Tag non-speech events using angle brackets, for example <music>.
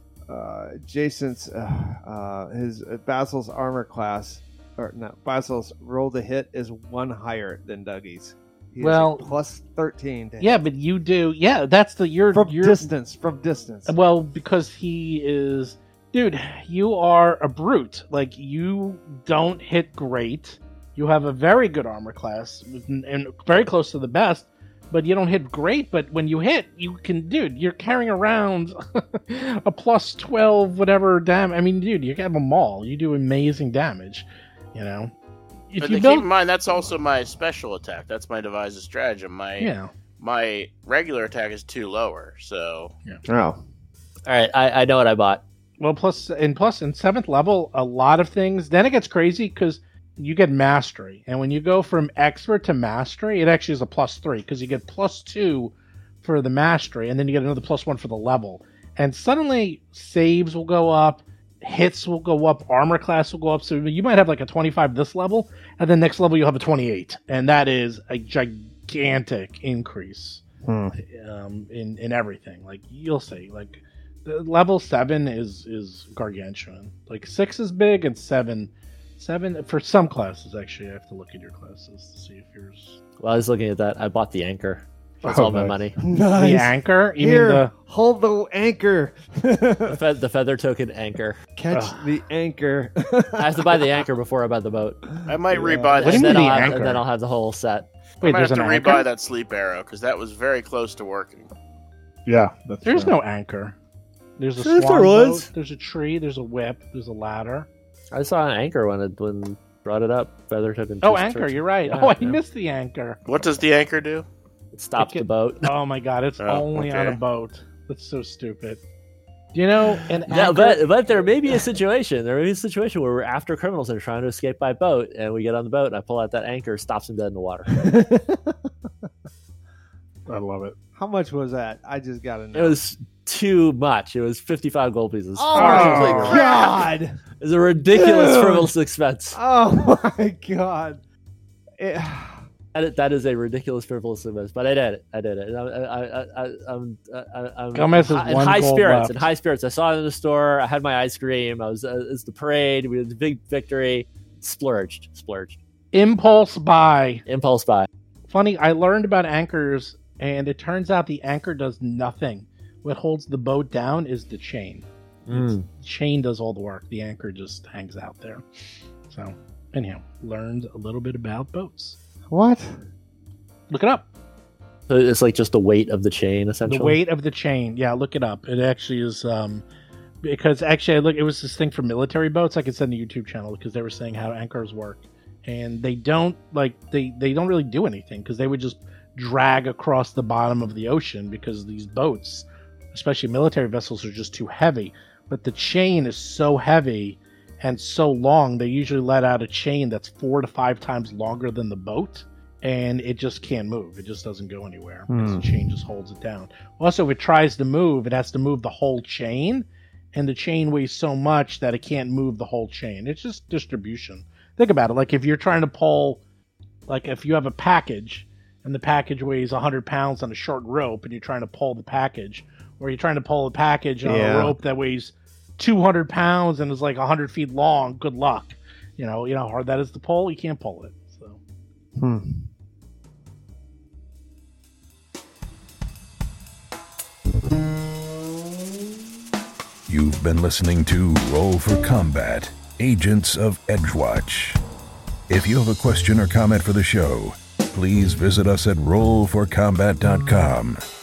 uh Jason's uh, uh his uh, Basil's armor class or not Basil's roll to hit is one higher than Dougie's. He is a Well- plus thirteen. To hit. Yeah, but you do. Yeah, that's the your from your distance. From distance. Well, because he is, dude. You are a brute. Like you don't hit great. You have a very good armor class with- and very close to the best, but you don't hit great. But when you hit, you can, dude. You're carrying around <laughs> a plus twelve whatever damage. I mean, dude, you have a maul. You do amazing damage. You know, if you But then keep in don't, mind that's also my special attack. That's my devised stratagem. My yeah. my regular attack is two lower, so oh. All right, I, I know what I bought. Well, plus and plus in seventh level, a lot of things. Then it gets crazy because you get mastery, and when you go from expert to mastery, it actually is a plus three because you get plus two for the mastery, and then you get another plus one for the level. And suddenly, saves will go up, hits will go up, armor class will go up. So you might have like a twenty-five this level, and then next level you'll have a twenty-eight, and that is a gigantic increase Hmm. um, in in everything. Like you'll see, like the level seven is is gargantuan. Like six is big, and seven, seven for some classes. Actually, I have to look at your classes to see if yours. Well, I was looking at that. I bought the anchor. That's Oh, all my nice. money. Nice. The anchor, you Here, mean the hold the <laughs> anchor. <laughs> The, fe- the feather token anchor. Catch the anchor. <laughs> I have to buy the anchor before I buy the boat. Oh, I might rebuy What do you and that. mean then the I'll have, anchor? And then I'll have the whole set. I wait? might have There's to an rebuy anchor. that sleep arrow because that was very close to working. Yeah, that's There's true. no anchor. There's a Yes, swan there was. boat, There's a tree. There's a whip. There's a ladder. I saw an anchor when it when brought it up. Feather token. Oh, just- anchor! just- You're right. Yeah, oh, <laughs> I yeah. missed the anchor. What does the anchor do? It stopped the boat. Oh my god! It's Oh, only on a okay. boat. That's so stupid. You know, an Yeah, anchor- but but there may be a situation. There may be a situation where we're after criminals and are trying to escape by boat, and we get on the boat and I pull out that anchor, stops them dead in <laughs> the water. I love it. How much was that? I just got to It <laughs> know. was too much. It was fifty five gold pieces. holy Holy Oh, crap. God. It's a ridiculous Dude. frivolous expense. Oh <laughs> my god. It- That is, that is a ridiculous frivolous expense. But I did it. I did it. And I, I, I, I, I'm, I, I'm Gomez in has hi- in one high gold spirits. left. In high spirits. I saw it in the store. I had my ice cream. I was. Uh, it's the parade. We had the big victory. Splurged. Splurged. impulse buy. Impulse buy. Funny, I learned about anchors, and it turns out the anchor does nothing. What holds the boat down is the chain. Mm. chain does all the work. The anchor just hangs out there. So, anyhow, learned a little bit about boats. What? Look it up. So it's like just the weight of the chain, essentially. The weight of the chain. Yeah, look it up. It actually is um because actually I look it was this thing for military boats. I could send the YouTube channel because they were saying how anchors work. And they don't like they they don't really do anything because they would just drag across the bottom of the ocean because these boats, especially military vessels are just too heavy. But the chain is so heavy and so long they usually let out a chain that's 4 to 5 times longer than the boat and it just can't move. It just doesn't go anywhere because the chain just holds it down. Also, if it tries to move, it has to move the whole chain, and the chain weighs so much that it can't move the whole chain. It's just distribution. Think about it. Like if you're trying to pull, like if you have a package and the package weighs 100 pounds on a short rope and you're trying to pull the package, or you're trying to pull a package on Yeah. a rope that weighs 200 pounds and is like 100 feet long, good luck. You know, you know how hard that is to pull? You can't pull it. So. You've been listening to Roll for Combat, Agents of Edgewatch. If you have a question or comment for the show, please visit us at rollforcombat.com.